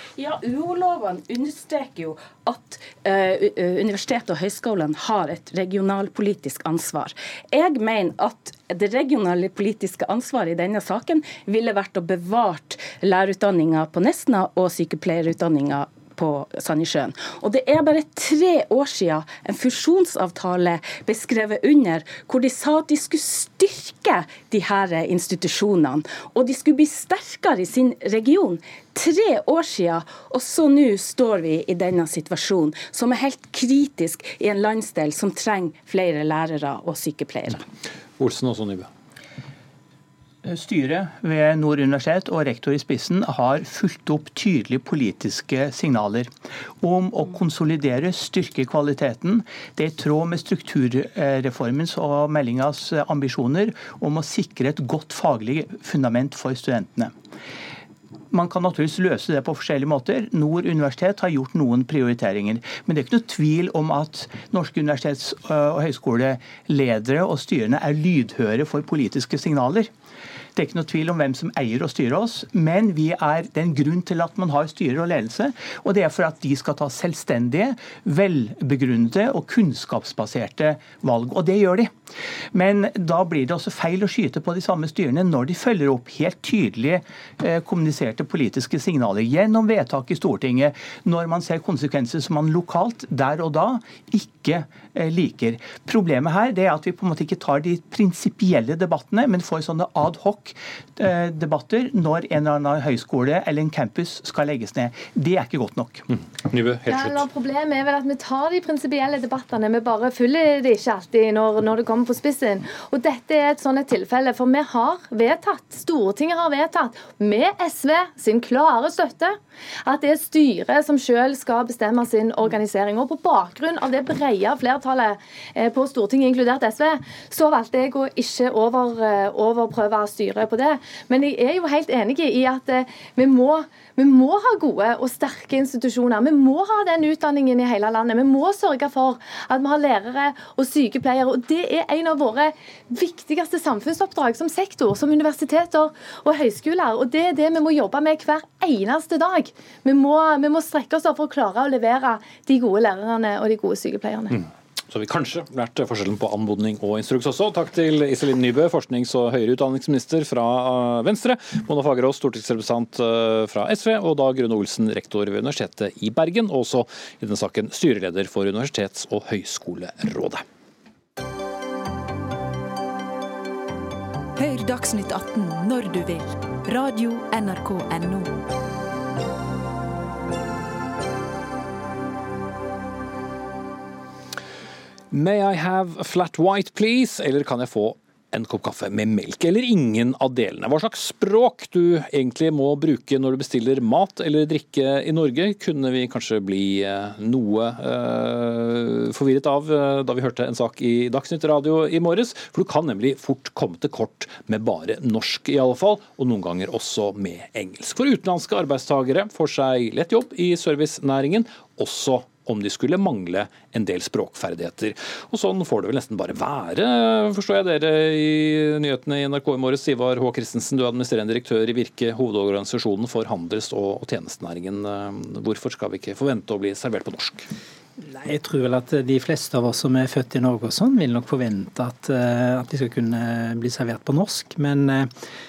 Ja, UO-loven understreker jo at uh, universitetet og høyskolene har et regionalpolitisk ansvar ansvar. Jeg mener at det regionale politiske ansvaret i denne saken ville vært å bevare lærerutdanninga på Nesna og sykepleierutdanninga på Sandnessjøen. Og det er bare tre år siden en fusjonsavtale ble skrevet under, hvor de sa at de skulle styrke de her institusjonene. Og de skulle bli sterkere i sin region. Tre år siden, og så nå står vi i denne situasjonen, som er helt kritisk i en landsdel som trenger flere lærere og sykepleiere. Olsen også, Nybø. Styret ved Nord universitet og rektor i spissen har fulgt opp tydelige politiske signaler om å konsolidere, styrke kvaliteten. Det er i tråd med strukturreformens og meldingas ambisjoner om å sikre et godt faglig fundament for studentene. Man kan naturligvis løse det på forskjellige måter. Nord universitet har gjort noen prioriteringer. Men det er ikke noe tvil om at norske universitets- og høyskoleledere og styrene er lydhøre for politiske signaler. Det er ikke noe tvil om hvem som eier og styrer oss, men vi er, det er grunn til at man har styrer og ledelse. Og det er for at de skal ta selvstendige, velbegrunnede og kunnskapsbaserte valg. Og det gjør de. Men da blir det også feil å skyte på de samme styrene når de følger opp helt tydelige eh, kommuniserte politiske signaler gjennom vedtak i Stortinget, når man ser konsekvenser som man lokalt, der og da, ikke liker. Problemet her det er at vi på en måte ikke tar de prinsipielle debattene, men får sånne adhoc-debatter eh, når en eller annen høyskole eller en campus skal legges ned. Det er ikke godt nok. Mm. Nybø, helt slutt. Ja, problemet er vel at vi tar de prinsipielle debattene, vi bare følger de ikke alltid når, når det kommer kommer på spissen. Og dette er et sånt tilfelle, for vi har vedtatt, Stortinget har vedtatt, med SV sin klare støtte, at det er styret som selv skal bestemme sin organisering. Og på bakgrunn av det brede flertallet eh, på Stortinget, inkludert SV, så valgte jeg å ikke over, eh, overprøve styret på det. Men jeg er jo helt enig i at eh, vi må vi må ha gode og sterke institusjoner. Vi må ha den utdanningen i hele landet. Vi må sørge for at vi har lærere og sykepleiere. og Det er en av våre viktigste samfunnsoppdrag som sektor, som universiteter og høyskoler. og Det er det vi må jobbe med hver eneste dag. Vi må, vi må strekke oss for å klare å levere de gode lærerne og de gode sykepleierne. Mm. Så har vi kanskje lært forskjellen på anmodning og instruks også. Takk til Iselin Nybø, forsknings- og høyere utdanningsminister fra eh, Venstre, Mona Fagerås, stortingsrepresentant eh, fra SV, og Dag Rune Olsen, rektor ved Universitetet i Bergen, og også i denne saken styreleder for Universitets- og høyskolerådet. Hør Dagsnytt 18 når du vil. Radio NRK Radio.nrk.no. May I have a flat white, please? Eller kan jeg få en kopp kaffe med melk, eller ingen av delene. Hva slags språk du egentlig må bruke når du bestiller mat eller drikke i Norge, kunne vi kanskje bli eh, noe uh, forvirret av uh, da vi hørte en sak i Dagsnytt radio i morges. For du kan nemlig fort komme til kort med bare norsk, i alle fall, og noen ganger også med engelsk. For utenlandske arbeidstakere får seg lett jobb i servicenæringen, også om de skulle mangle en del språkferdigheter. Og Sånn får det vel nesten bare være, forstår jeg dere i nyhetene i NRK i morges. Ivar H. Christensen, du er administrerende direktør i Virke, hovedorganisasjonen for handels- og tjenestenæringen. Hvorfor skal vi ikke forvente å bli servert på norsk? Nei, Jeg tror vel at de fleste av oss som er født i Norge og sånn, vil nok forvente at, eh, at de skal kunne bli servert på norsk. Men eh,